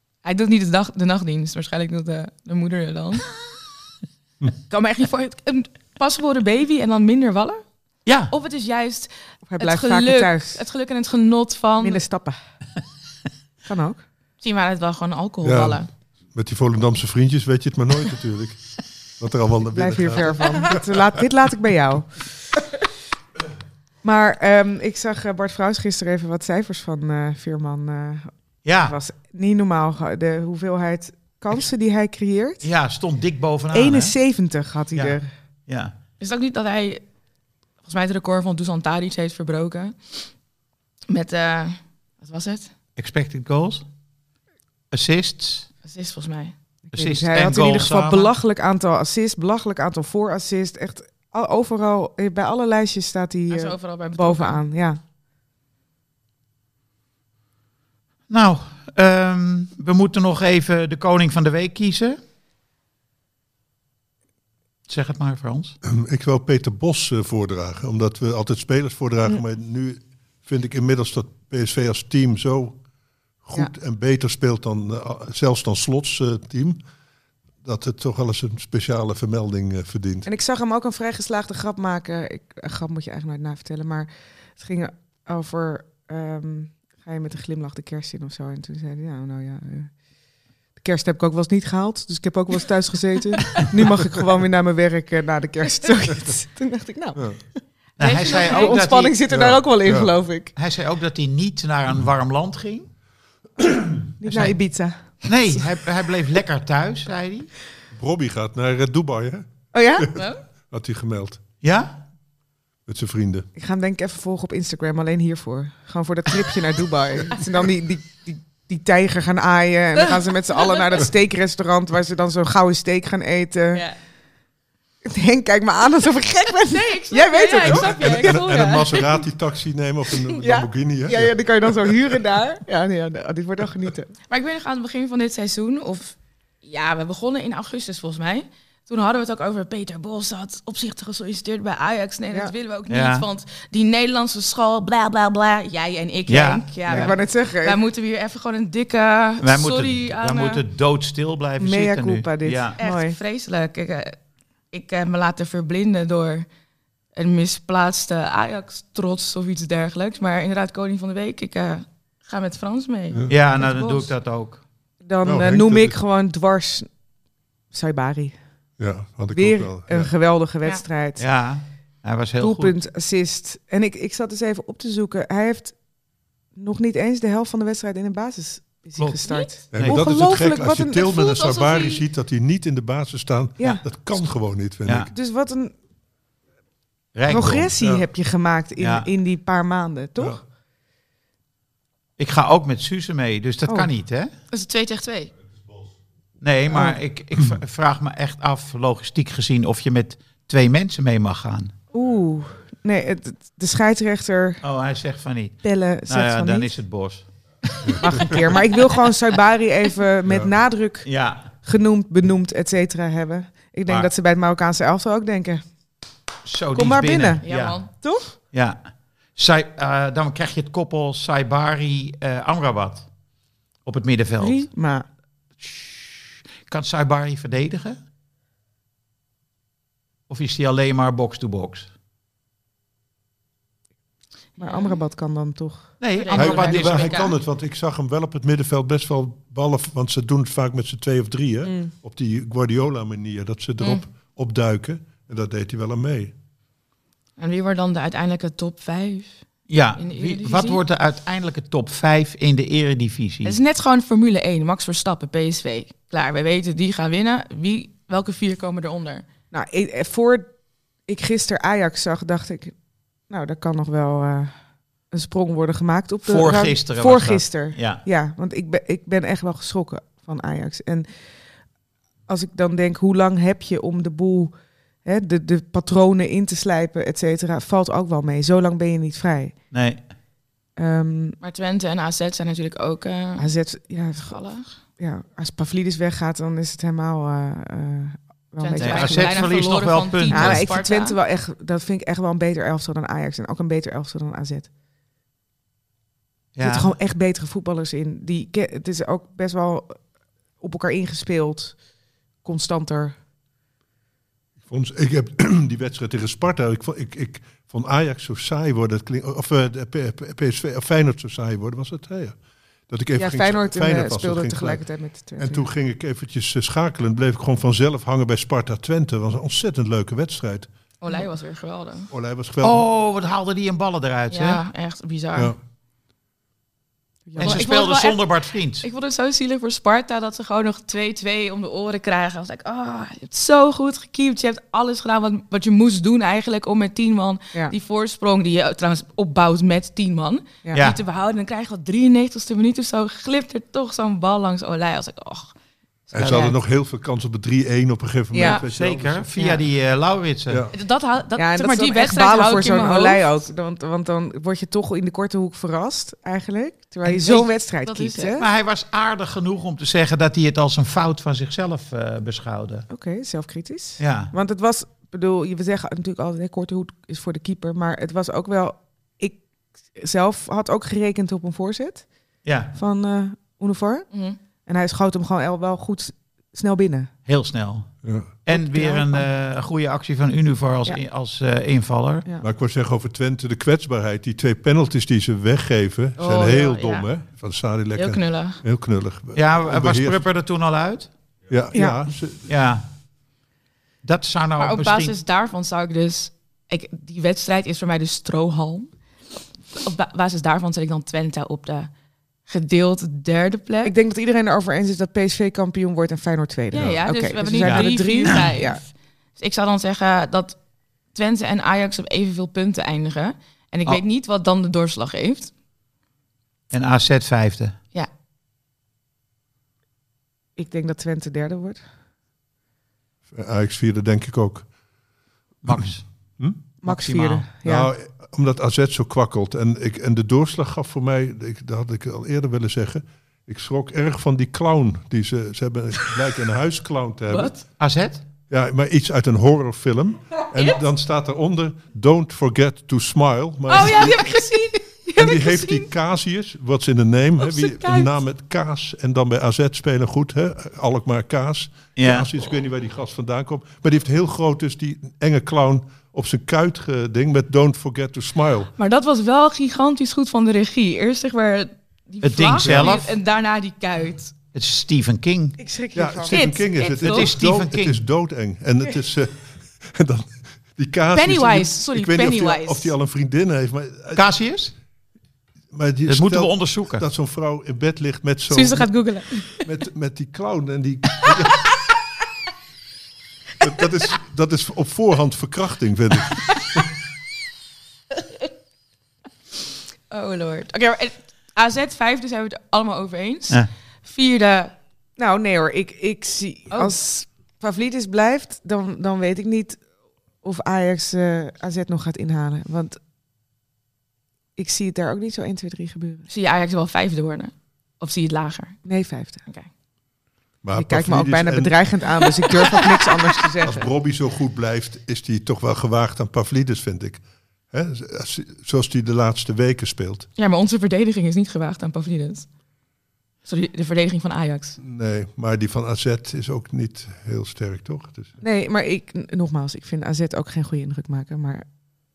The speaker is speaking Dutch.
Hij doet niet de, dag, de nachtdienst. Waarschijnlijk doet de, de moeder het dan. Ik kan me echt niet voor... Een pasgeboren baby en dan minder wallen? Ja, Of het is juist Of hij het blijft geluk, vaker thuis. Het geluk en het genot van... Minder stappen. kan ook. Misschien waren het wel gewoon Ja. alcoholballen. Met die Volendamse vriendjes weet je het maar nooit natuurlijk. Wat er allemaal naar binnen Blijf hier gaat. ver van. Dit eh, laat, dit laat ik bij jou. Maar ehm, ik zag eh, Bart Vrouws gisteren even wat cijfers van eh Veerman. eh ja, was niet normaal, ge- de hoeveelheid kansen die hij creëert. ja, stond dik bovenaan. Ah, hè? 71 had hij Ja. er. Ja. Is het ook niet dat hij volgens mij het record van Dusan Tadic heeft verbroken? Met, eh, wat was het? Expected goals, assists, Dat is volgens mij. Ik weet assists niet, hij en had in goals ieder geval samen. belachelijk aantal assists, belachelijk aantal voorassists. Echt al- overal, eh, bij alle lijstjes staat hij Hij is eh, overal bij betrokken. bovenaan. Ja. Nou, ehm, we moeten nog even de koning van de week kiezen. Zeg het maar, Frans. Nou, Ik wil Peter Bos eh, voordragen, omdat we altijd spelers voordragen. Maar nu vind ik inmiddels dat PSV als team zo goed en beter speelt dan eh, zelfs dan Slots eh, team. Dat het toch wel eens een speciale vermelding eh, verdient. En ik zag hem ook een vrij geslaagde grap maken. Ik, een grap moet je eigenlijk nooit navertellen. Maar het ging over... ehm, ga je met een glimlach de kerst in of zo? En toen zei hij, nou, nou ja... eh, de kerst heb ik ook wel eens niet gehaald. Dus ik heb ook wel eens thuis gezeten. nu mag ik gewoon weer naar mijn werk eh, na de kerst. Zoiets. toen dacht ik, nou... Ja. Nou, Heeft hij, u zei ook nog een dat hij, Ontspanning zit er Ja, daar ook wel in, ja. geloof ik. hij zei ook dat hij niet naar een warm land ging. Niet Dus naar zei- Ibiza. Nee, hij, hij bleef lekker thuis, zei hij. Robbie gaat naar eh, Dubai, hè? Oh ja? had hij gemeld Ja? met zijn vrienden. Ik ga hem denk ik even volgen op Instagram, alleen hiervoor. Gewoon voor dat tripje naar Dubai. En dan die, die, die, die tijger gaan aaien. En dan gaan ze met z'n allen naar dat steakrestaurant... waar ze dan zo'n gouden steak gaan eten. Ja. Henk, kijk me aan alsof ik gek ben. Nee, ik snap Jij je, weet ja, het, ik toch? snap je, en, ik en- voel en je. een Maserati-taxi nemen of een Ja. Lamborghini, hè? Ja, ja, die kan je dan zo huren daar. Ja, nee, ja, nee, dit wordt wel genieten. Maar ik weet nog aan het begin van dit seizoen, of ja, we begonnen in augustus volgens mij. Toen hadden we het ook over Peter Bos had opzichtig gesolliciteerd bij Ajax. Nee, Ja. dat willen we ook niet, Ja. want die Nederlandse school, bla bla bla. Jij en ik, Ja. Henk. Ja, ik wij, wou net zeggen. wij moeten hier even gewoon een dikke Wij sorry moeten, wij aan... eh, moeten doodstil blijven Mea zitten nu. culpa dit. Ja. Echt Mooi. vreselijk. Ik, eh, ik heb me laten verblinden door een misplaatste Ajax-trots of iets dergelijks. Maar inderdaad, koning van de week, ik eh, ga met Frans mee. Ja. ja, nou Peter dan Bos. doe ik dat ook. Dan Nou, eh, Henk, noem dat ik is- gewoon dwars Saibari. Ja, had ik ook Weer wel. een Ja. geweldige wedstrijd. Ja, hij was heel goed. Doelpunt, assist. En ik, ik zat dus even op te zoeken. Hij heeft nog niet eens de helft van de wedstrijd in de basis is hij Klopt. gestart. Nee, maar dat is het Ongelooflijk, gek. Als wat je een- Til het met een voelt alsof Sabari hij- ziet dat hij niet in de basis staan, Ja. dat kan gewoon niet, vind Ja. ik. Dus wat een Rijkdom. progressie Ja. heb je gemaakt in, Ja. in die paar maanden, toch? Ja. Ik ga ook met Suze mee, dus dat Oh. kan niet, hè? Dat is 2 tegen 2. Nee, Oh. maar ik, ik v- vraag me echt af, logistiek gezien, of je met twee mensen mee mag gaan. Oeh. Nee, het, het- de scheidsrechter Oh, hij zegt van niet. bellen zegt nou ja, van dan niet. is het bos. Mag een keer. Maar ik wil gewoon Saibari even met Ja. nadruk Ja, genoemd, benoemd, et cetera hebben. Ik denk Maar- dat ze bij het Marokkaanse elftal ook denken. zo Kom die is maar binnen. Ja, man. Toch? Ja. Sai- eh, dan krijg je het koppel Saibari eh Amrabat op het middenveld. Prima. Kan Saibari verdedigen? Of is hij alleen maar box-to-box? Maar Amrabat kan dan toch. Nee, Hij- Hij, Amrabat hij- is... hij WK. kan het, want ik zag hem wel op het middenveld best wel ballen, want ze doen het vaak met z'n twee of drie, hè? Op die Guardiola-manier, dat ze erop opduiken. En dat deed hij wel aan mee. En wie wordt dan de uiteindelijke top 5? Ja, In de wie- Eredivisie? wat wordt de uiteindelijke top 5 in de eredivisie? Het is net gewoon Formule 1, Max Verstappen, PSV. Klaar, we weten die gaan winnen. Wie, welke vier komen eronder? Nou, ik, eh, voor ik gisteren Ajax zag, dacht ik, nou, daar kan nog wel eh, een sprong worden gemaakt op de Voor rang- gisteren was Voor dat. gisteren. Ja, Ja, want ik ben, ik ben echt wel geschrokken van Ajax. En als ik dan denk, hoe lang heb je om de boel, hè, de, de patronen in te slijpen, et cetera, valt ook wel mee. Zo lang ben je niet vrij. nee. Ehm, Maar Twente en AZ zijn natuurlijk ook eh AZ, ja, gallig. ja, als Pavlidis weggaat, dan is het helemaal eh, eh, wel een Twente beetje... Nee, eigenlijk AZ bijna verliest verloren nog wel van punten. Tien Ja, van maar ik Sparta. vind Twente wel echt, dat vind ik echt wel een beter elftal dan Ajax. En ook een beter elftal dan AZ. Er Ja. zitten gewoon echt betere voetballers in. Die, ke- het is ook best wel op elkaar ingespeeld. Constanter. Ik, vond, ik heb die wedstrijd tegen Sparta. Ik, vond- ik, ik vond Ajax zo saai worden. Het klink- of eh, de P- P- PSV, of Feyenoord zo saai worden. Was dat? hè, Ja. Dat ik even Ja, ging- Feyenoord, eh, was, speelde dat ging gelijk. tegelijkertijd met Twente. En toen ging ik eventjes eh, schakelen. Bleef ik gewoon vanzelf hangen bij Sparta Twente. was een ontzettend leuke wedstrijd. Olij was weer geweldig. Olij was geweldig. Oh, wat haalde die een ballen eruit, hè? Ja, echt bizar. Ja. En Ik ze vond het speelden wel echt- zonder Bart Vriends. Ik vond het zo zielig voor Sparta dat ze gewoon nog 2-2 om de oren krijgen. Dan was ik, ah, je hebt zo goed gekiept. Je hebt alles gedaan wat, wat je moest doen eigenlijk om met 10 man Ja. die voorsprong, die je trouwens opbouwt met 10 man, Ja. Ja. die te behouden. Dan krijg je al 93ste minuut of zo, glipt er toch zo'n bal langs Olij. Als ik, och. En ze hadden nog heel veel kans op een 3-1 op een gegeven Ja, moment. weet je wel. Zeker, Dus- via Ja. die eh Lauritsen. Ja. Dat, hou- dat, ja, en zeg dat maar is dan die echt wedstrijd balen hou voor ik in zo'n mijn Olij hoofd. ook. Want, want dan word je toch in de korte hoek verrast eigenlijk. Terwijl En je weet zo'n je, wedstrijd dat is kiest. hè? Oké, Maar hij was aardig genoeg om te zeggen dat hij het als een fout van zichzelf eh, beschouwde. zelfkritisch. Ja. Want het was, ik bedoel, je- we zeggen natuurlijk altijd, hè, korte hoed is voor de keeper. Maar het was ook wel, ik zelf had ook gerekend op een voorzet ja, van eh Unifor. Mhm. En hij schoot hem gewoon el- wel goed s- snel binnen. heel snel. Ja. En weer een eh, goede actie van Univar als, Ja. in- als eh, invaller. Maar ik wou zeggen over Twente, de kwetsbaarheid. Die twee penalties die ze weggeven, zijn Oh, heel ja, dom, ja. hè? Van Sadilek. Heel en- knullig. Heel knullig. Ja, eh, was Onbeheerst. Prupper er toen al uit? Ja, Ja. ja. ze- Ja. Dat zou nou Maar op misschien... basis daarvan zou ik dus... Ik, die wedstrijd is voor mij de strohalm. Op ba- basis daarvan zet ik dan Twente op de gedeeld derde plek. Ik denk dat iedereen erover eens is dat PSV kampioen wordt en Feyenoord tweede. ja, ja, Oké, dus we hebben we nu zijn er drie, drie. vier, vijf. Ja. Dus ik zou dan zeggen dat Twente en Ajax op evenveel punten eindigen. En ik Oh. weet niet wat dan de doorslag heeft. En AZ vijfde. Ja, Ik denk dat Twente derde wordt. Ajax vierde denk ik ook. Max. Max Maximaal. vierde. Ja. Nou, omdat AZ zo kwakkelt. En, ik, en de doorslag gaf voor mij, ik, dat had ik al eerder willen zeggen. Ik schrok erg van die clown. Die ze, ze hebben, het blijkt een huisclown te hebben. AZ? Ja, maar iets uit een horrorfilm. En dan staat eronder, don't forget to smile. Maar Oh ja, die heb ik gezien. Die en heb die ik heeft gezien. die Casius, wat ze in de neem. hè, zijn wie, kuit. een naam met Kaas en dan bij AZ spelen goed. Hè? Alkmaar Kaas. Ja. Casius, ik weet niet waar die gast vandaan komt. Maar die heeft heel groot dus die enge clown op zijn kuit geding met don't forget to smile. Maar dat was wel gigantisch goed van de regie. Eerst zeg maar die Het vlag ding zelf. en daarna die kuit. Het is Stephen King. Ik schrik Ja, hiervan. Stephen It, King is it het. toch? Het is Stephen dood, King. het is doodeng. En het is... eh, en dan, die Casius... die- Pennywise, sorry, Ik weet niet of die, Pennywise. of die al een vriendin heeft, maar... eh, Casius? maar die Dat moeten we stelt onderzoeken. Dat zo'n vrouw in bed ligt met zo'n... Suze gaat googelen. met, met die clown en die. dat, dat is, dat is op voorhand verkrachting, vind ik. Oh lord. Oké, maar, eh, AZ vijfde zijn we het allemaal over eens. Ja. Vierde, Nou, nee hoor. Ik, ik zie, Oh. als Pavlidis blijft, dan, dan weet ik niet of Ajax eh, AZ nog gaat inhalen. Want ik zie het daar ook niet zo 1, 2, 3 gebeuren. zie je Ajax wel vijfde worden? Of zie je het lager? Nee, vijfde. Maar je kijkt me ook Pavlidis bijna en bedreigend aan, dus ik durf ook niks anders te Als zeggen. Bobby zo goed blijft, is hij toch wel gewaagd aan Pavlidis, vind ik. Hè? als- Zoals hij de laatste weken speelt. Ja, maar onze verdediging is niet gewaagd aan Pavlidis. Sorry, de verdediging van Ajax. Nee, maar die van AZ is ook niet heel sterk, toch? Dus, Nee, maar ik, n- nogmaals, ik vind AZ ook geen goede indruk maken. Maar